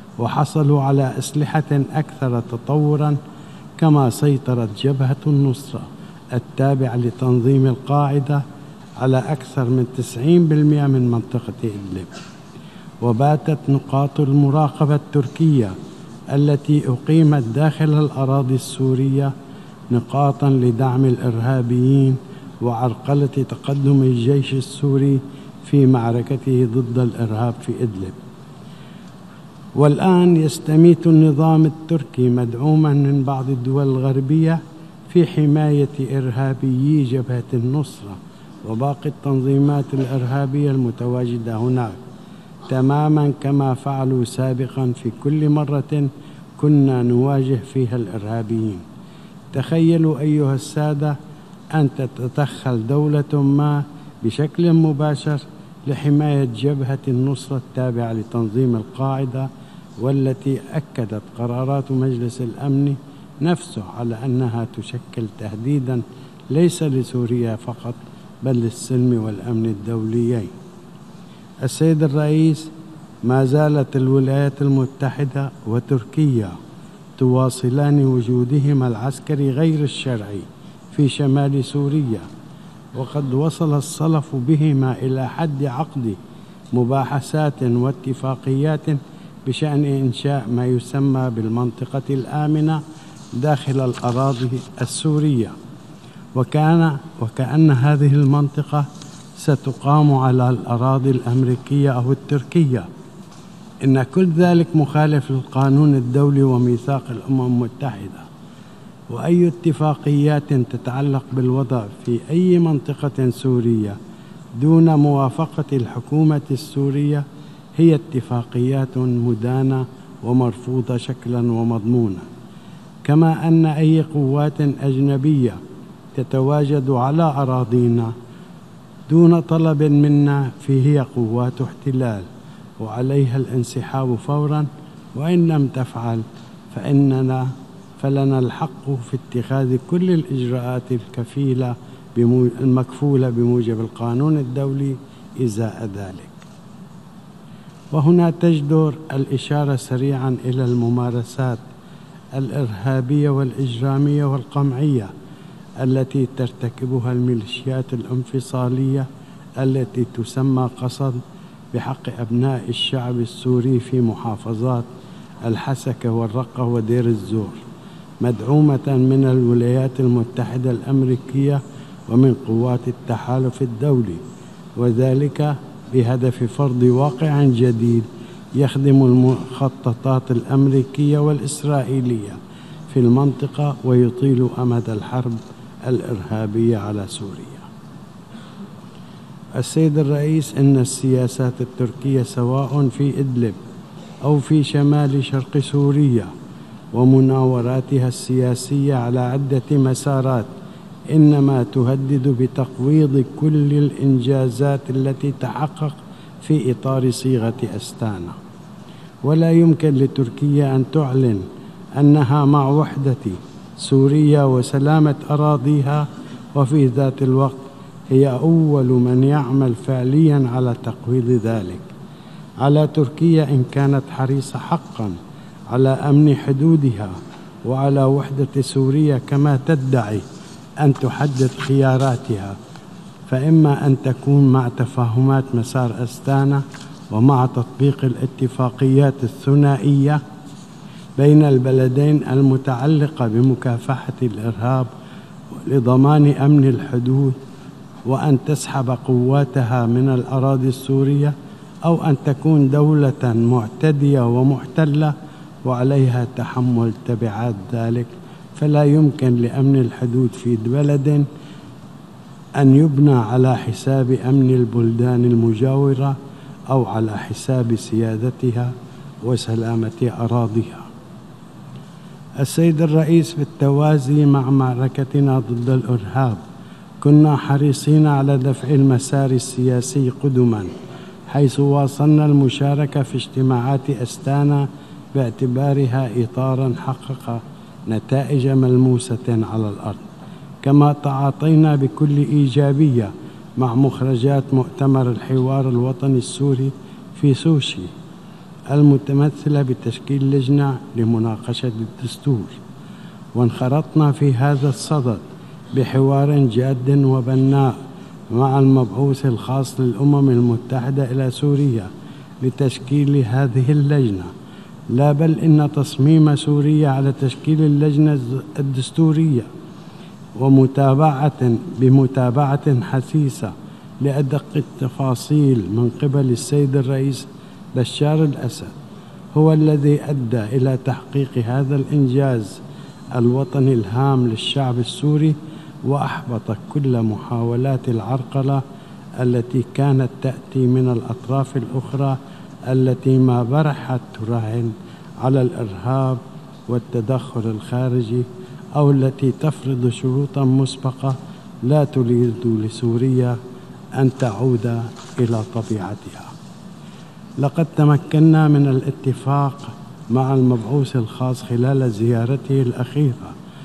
وحصلوا على أسلحة أكثر تطورا كما سيطرت جبهة النصرة التابعة لتنظيم القاعدة على أكثر من 90% من منطقة إدلب. وباتت نقاط المراقبة التركية التي أقيمت داخل الأراضي السورية نقاطا لدعم الإرهابيين وعرقلة تقدم الجيش السوري في معركته ضد الإرهاب في إدلب. والآن يستميت النظام التركي مدعوما من بعض الدول الغربية في حماية إرهابيي جبهة النصرة وباقي التنظيمات الإرهابية المتواجدة هناك. تماما كما فعلوا سابقا في كل مرة كنا نواجه فيها الإرهابيين. تخيلوا أيها السادة أن تتدخل دولة ما بشكل مباشر لحماية جبهة النصرة التابعة لتنظيم القاعدة والتي أكدت قرارات مجلس الأمن نفسه على أنها تشكل تهديدا ليس لسوريا فقط بل للسلم والأمن الدوليين. السيد الرئيس ما زالت الولايات المتحدة وتركيا تواصلان وجودهما العسكري غير الشرعي في شمال سوريا وقد وصل الصلف بهما إلى حد عقد مباحثات واتفاقيات بشأن إنشاء ما يسمى بالمنطقة الآمنة داخل الأراضي السورية. وكان وكأن هذه المنطقة ستقام على الأراضي الأمريكية أو التركية. إن كل ذلك مخالف للقانون الدولي وميثاق الأمم المتحدة وأي اتفاقيات تتعلق بالوضع في أي منطقة سورية دون موافقة الحكومة السورية هي اتفاقيات مدانة ومرفوضة شكلا ومضمونا. كما أن أي قوات أجنبية تتواجد على أراضينا دون طلب منا فهي قوات احتلال. وعليها الانسحاب فورا وإن لم تفعل فإننا فلنا الحق في اتخاذ كل الإجراءات الكفيلة المكفولة بموجب القانون الدولي إزاء ذلك. وهنا تجدر الإشارة سريعا إلى الممارسات الإرهابية والإجرامية والقمعية التي ترتكبها الميليشيات الانفصالية التي تسمى قصد بحق أبناء الشعب السوري في محافظات الحسكة والرقة ودير الزور مدعومة من الولايات المتحدة الأمريكية ومن قوات التحالف الدولي وذلك بهدف فرض واقع جديد يخدم المخططات الأمريكية والإسرائيلية في المنطقة ويطيل أمد الحرب الإرهابية على سوريا. السيد الرئيس إن السياسات التركية سواء في إدلب أو في شمال شرق سوريا ومناوراتها السياسية على عدة مسارات إنما تهدد بتقويض كل الإنجازات التي تحقق في إطار صيغة أستانا. ولا يمكن لتركيا أن تعلن أنها مع وحدة سوريا وسلامة أراضيها وفي ذات الوقت هي أول من يعمل فعليا على تقويض ذلك. على تركيا إن كانت حريصة حقا على أمن حدودها وعلى وحدة سوريا كما تدعي أن تحدد خياراتها. فإما أن تكون مع تفاهمات مسار أستانا ومع تطبيق الاتفاقيات الثنائية بين البلدين المتعلقة بمكافحة الإرهاب لضمان أمن الحدود وأن تسحب قواتها من الأراضي السورية أو أن تكون دولة معتدية ومحتلة وعليها تحمل تبعات ذلك. فلا يمكن لأمن الحدود في بلد أن يبنى على حساب أمن البلدان المجاورة أو على حساب سيادتها وسلامة أراضيها. السيد الرئيس بالتوازي مع معركتنا ضد الإرهاب كنا حريصين على دفع المسار السياسي قدما حيث واصلنا المشاركة في اجتماعات أستانا باعتبارها إطارا حقق نتائج ملموسة على الأرض. كما تعاطينا بكل إيجابية مع مخرجات مؤتمر الحوار الوطني السوري في سوشي المتمثلة بتشكيل لجنة لمناقشة الدستور. وانخرطنا في هذا الصدد بحوار جاد وبناء مع المبعوث الخاص للأمم المتحدة إلى سوريا لتشكيل هذه اللجنة. لا بل إن تصميم سوريا على تشكيل اللجنة الدستورية ومتابعة بمتابعة حسيسة لأدق التفاصيل من قبل السيد الرئيس بشار الأسد هو الذي أدى إلى تحقيق هذا الإنجاز الوطني الهام للشعب السوري وأحبط كل محاولات العرقلة التي كانت تأتي من الأطراف الأخرى التي ما برحت تراهن على الإرهاب والتدخل الخارجي أو التي تفرض شروطا مسبقة لا تريد لسوريا أن تعود إلى طبيعتها. لقد تمكنا من الاتفاق مع المبعوث الخاص خلال زيارته الأخيرة